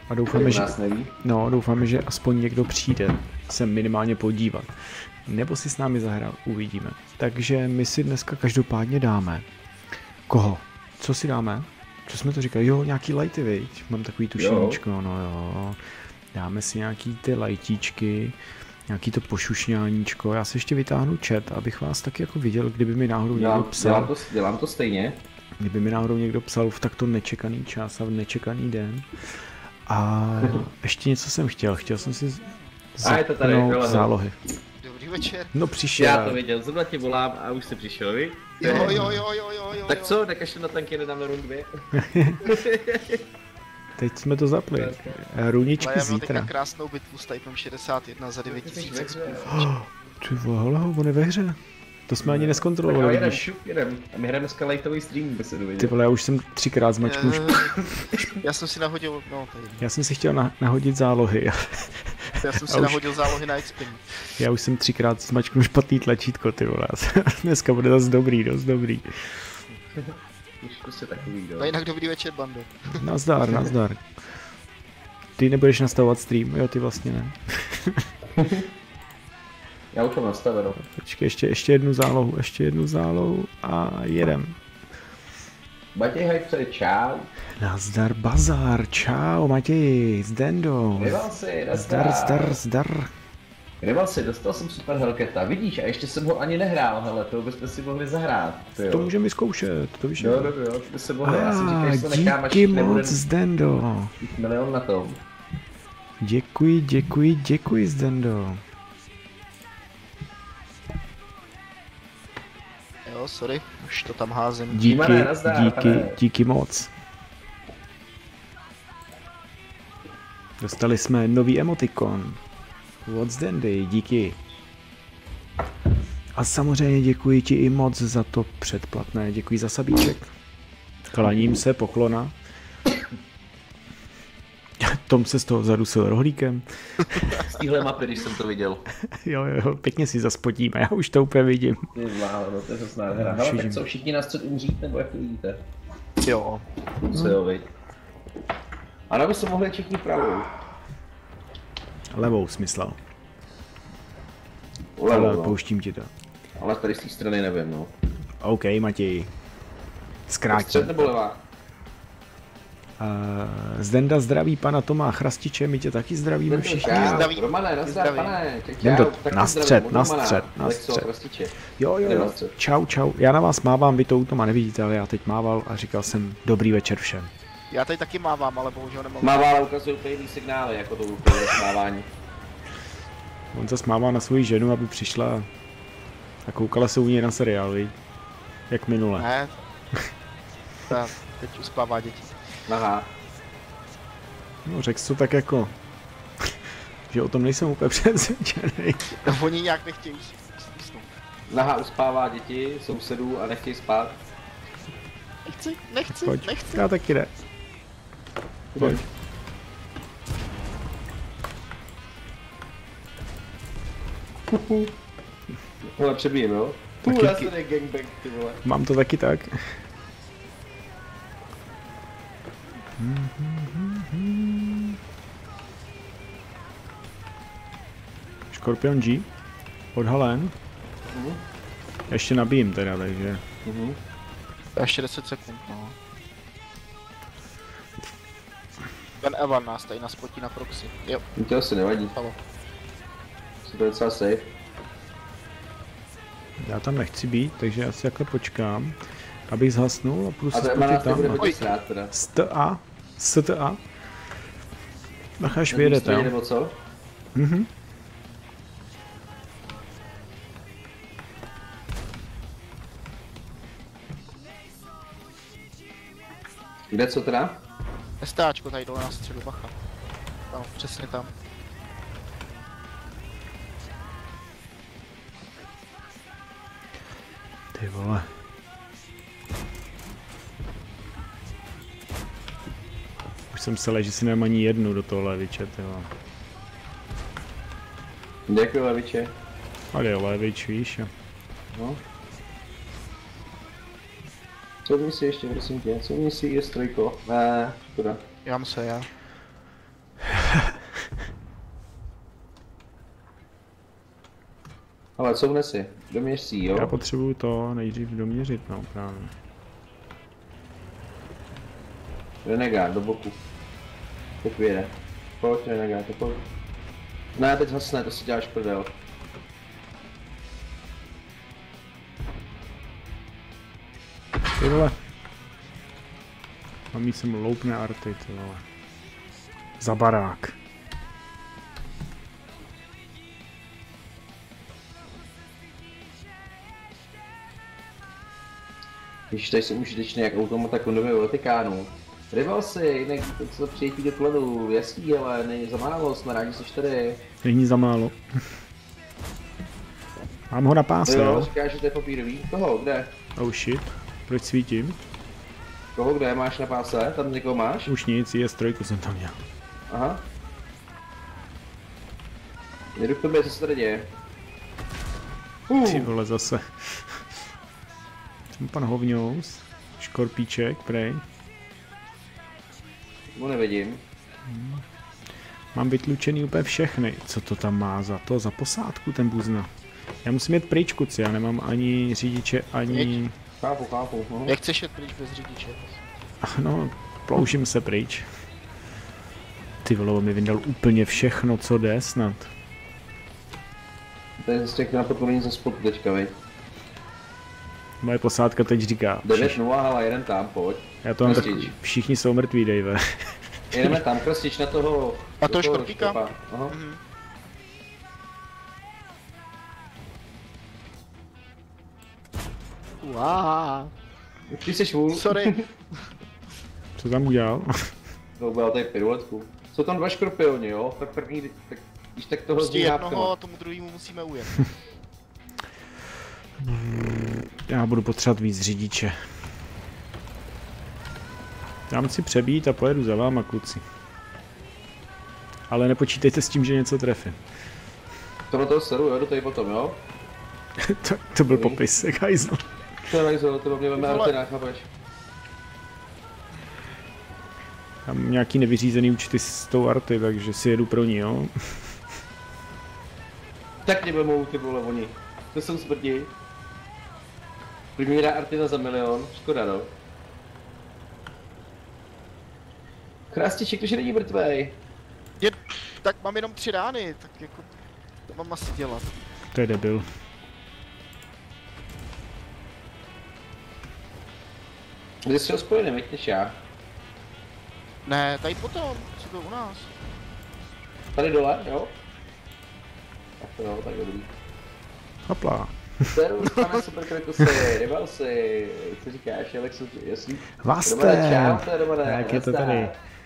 a doufáme, že, neví. no, doufáme, že aspoň někdo přijde se minimálně podívat. Nebo si s námi zahrál, uvidíme. Takže my si dneska každopádně dáme. Koho? Co si dáme? Co jsme to říkali? Jo, nějaký lighty, viď? Mám takový tušeníčko, no jo. Dáme si nějaký ty lightíčky, nějaký to pošušňáníčko. Já si ještě vytáhnu chat, abych vás taky jako viděl, kdyby mi náhodou někdo Dělám, psal. dělám, to, dělám to stejně. Kdyby mi náhodou někdo psal v takto nečekaný čas a v nečekaný den. A ještě něco jsem chtěl, chtěl jsem si A je to tady, zapnout zálohy. Večer. No přišel. Já to viděl, zrovna tě volám a už jsi přišel, vy? Jo, jo, jo, jo, jo, jo. Tak co, tak až na tanky nedám na rund dvě. Teď jsme to zapli. Runičky Ale zítra. krásnou bitvu s Typem 61 za 9000 Jsi expů. Ty vole, on je ve hře. To jsme ani Tak neskontrolovali, jedem, vidíš. šup, jedem. A my hrajeme dneska lightový stream, by se Ty dověděl. vole, já už jsem třikrát zmačknul. Eh, Já jsem si nahodil, no tady. Já jsem si chtěl na, nahodit zálohy. Já jsem si už- nahodil zálohy na XP. Já už jsem třikrát zmačknul špatný tlačítko, ty vole. Dneska bude dost dobrý, dost dobrý. Už prostě takový, jo. No jinak dobrý večer, bando. Nazdar, nazdar. Ty nebudeš nastavovat stream, jo, ty vlastně ne. Já už mám nastaveno. Počkej, ještě, ještě jednu zálohu, ještě jednu zálohu a jedem. Matěj Hype, čau. Nazdar bazar, čau Matěj, s Dendo. Rival si, Zdar, zdar, zdar. Rival si, dostal jsem super Hellcata, vidíš, a ještě jsem ho ani nehrál, hele, to bychom si mohli zahrát. Ty jo. To můžeme vyzkoušet, to víš. Jo, jo, jo, to by se mohli, já si říkal, A, že to nechám, až díky nebude moc, Zdendo. milion na tom. Děkuji, děkuji, děkuji, Zdendo. Jo, sorry, už to tam házím. Díky, nazdar, díky, pane. díky moc. Dostali jsme nový emotikon. What's Dandy, díky. A samozřejmě děkuji ti i moc za to předplatné, děkuji za sabíček. Klaním se, poklona. Tom se z toho zadusil rohlíkem. Z téhle mapy, když jsem to viděl. Jo, jo, pěkně si zaspodíme, já už to úplně vidím. Ty bláho, no to je zase nádhera. Hele, tak co, všichni na střed umřít, nebo jak to vidíte? Jo. Co jo, viď? A nebo se mohli všichni pravou. Levou smyslel, ale Ulevou, no. pouštím ti to. Ale tady z té strany nevím, no. OK, Matěj. Zkrátím. Střed nebo levá? Zdenda zdraví pana Toma Chrastiče, my tě taky zdravíme všichni. Čau, Zdraví. Romane, nazdar, Zdraví. pane. Jdem do- na střed, na Romana. střed, na střed. Jo, jo, jo. Čau, čau. Já na vás mávám, vy to u Toma nevidíte, ale já teď mával a říkal jsem dobrý večer všem. Já tady taky mávám, ale bohužel nemám. Mává, ale ukazuje úplně jiný signály, jako to úplně rozmávání. On zase mává na svoji ženu, aby přišla a koukala se u něj na seriál, viď? Jak minule. Ne. Ta, teď uspává děti. Aha. No, řekl to tak jako, že o tom nejsem úplně přesvědčený. No, oni nějak nechtějí. Naha uspává děti, sousedů a nechtějí spát. Nechci, nechci, Pojď, nechci. já taky ne. Pojď. Hele, přebijím, jo? Půl gangbang, ty vole. Mám to taky tak. Scorpion G. Odhalen. Mhm. Ještě nabijím teda, takže... Mhm. Ještě 10 sekund, no. Ten Evan nás tady naspotí na proxy. Jo, Mně to asi nevadí. halo. Jsem to docela safe. Já tam nechci být, takže já si takhle počkám, abych zhasnul a půjdu A se tam. srát teda. STA. Ach, až vyjedete, jo. nebo co? Mhm. Kde co teda? STAčko tady dole na středu, bacha. Tam, přesně tam. Ty vole. Už jsem se že si nemám ani jednu do toho leviče, tyhle. Děkuji, Leviče. Ale je levič, víš. No. Co mi si ještě, prosím tě? Co mi si je strojko? Ne, škoda. Já se, já. Ale co vnesi? Doměř si, jo? Já potřebuju to nejdřív doměřit, no právě. Renegát do boku. Teď vyjede. Pojď, Renegát, pojď. Ne, teď zase ne, to si děláš prdel. Ty vole. Mám mít sem loupné arty, ty vole. Za barák. Když tady jsem užitečný jak automata kondově Vatikánů. Rival si, jinak to přijetí do kledu, jasný, ale není za málo, jsme rádi, že jsi tady. Není za málo. Mám ho na páse, Jo, jo? říkáš, že to je papírový. Koho, kde? Oh shit. Proč svítím? Koho, kde máš na páse? Tam někoho máš? Už nic, je strojku jsem tam měl. Aha. Jedu k tobě, co se tady děje? Ty Uh, vole zase. Jsem pan Hovňous. Škorpíček, prej. Mu nevidím. Mám vytlučený úplně všechny. Co to tam má za to? Za posádku ten buzna. Já musím jet pryč, kuci, já nemám ani řidiče, ani... Chápu, chápu. No. Jak chceš jet pryč bez řidiče? No, ploužím se pryč. Ty vole, mi vyndal úplně všechno, co jde snad. To je zase na podpoření ze spodu teďka, vej. Moje posádka teď říká, 9-0, ale jeden tam, pojď. já to mám tak, všichni jsou mrtví, Dave. Jedeme tam, krstič na toho... Na toho. Aha. Mhm. Uá, Ty jsi vůl. sorry. Co tam udělal? No, udělal tady piruletku. Jsou tam dva škorpioni, jo? Tak první, tak, když tak toho Prostě jednoho a tomu druhému musíme ujet. Já budu potřebovat víc řidiče. Dám si přebít a pojedu za váma, kluci. Ale nepočítejte s tím, že něco trefím. To na toho seru, jo? Do tady potom, jo? to, to byl popis, hajzl. To je Lajzo, to mě veme. Artina, chápeš? Mám nějaký nevyřízený účty s tou arty, takže si jedu pro ní, jo. Tak mě vemou ty vole oni. To jsou smrdí. První dá Artina za milion, škoda no. Chrástiček, to že není mrtvej. Je, tak mám jenom tři rány, tak jako to mám asi dělat. To je debil. Ty jsi ho spojený, veď než já. Ne, tady potom, co to u nás? Tady dole, jo? Tak to jo, tak dobrý. Hopla. Seru, pane Superkrokosy, rybal si, co říkáš, Alexu, jasný? Vás Romane, čau, to je Romane, Jak je to tady?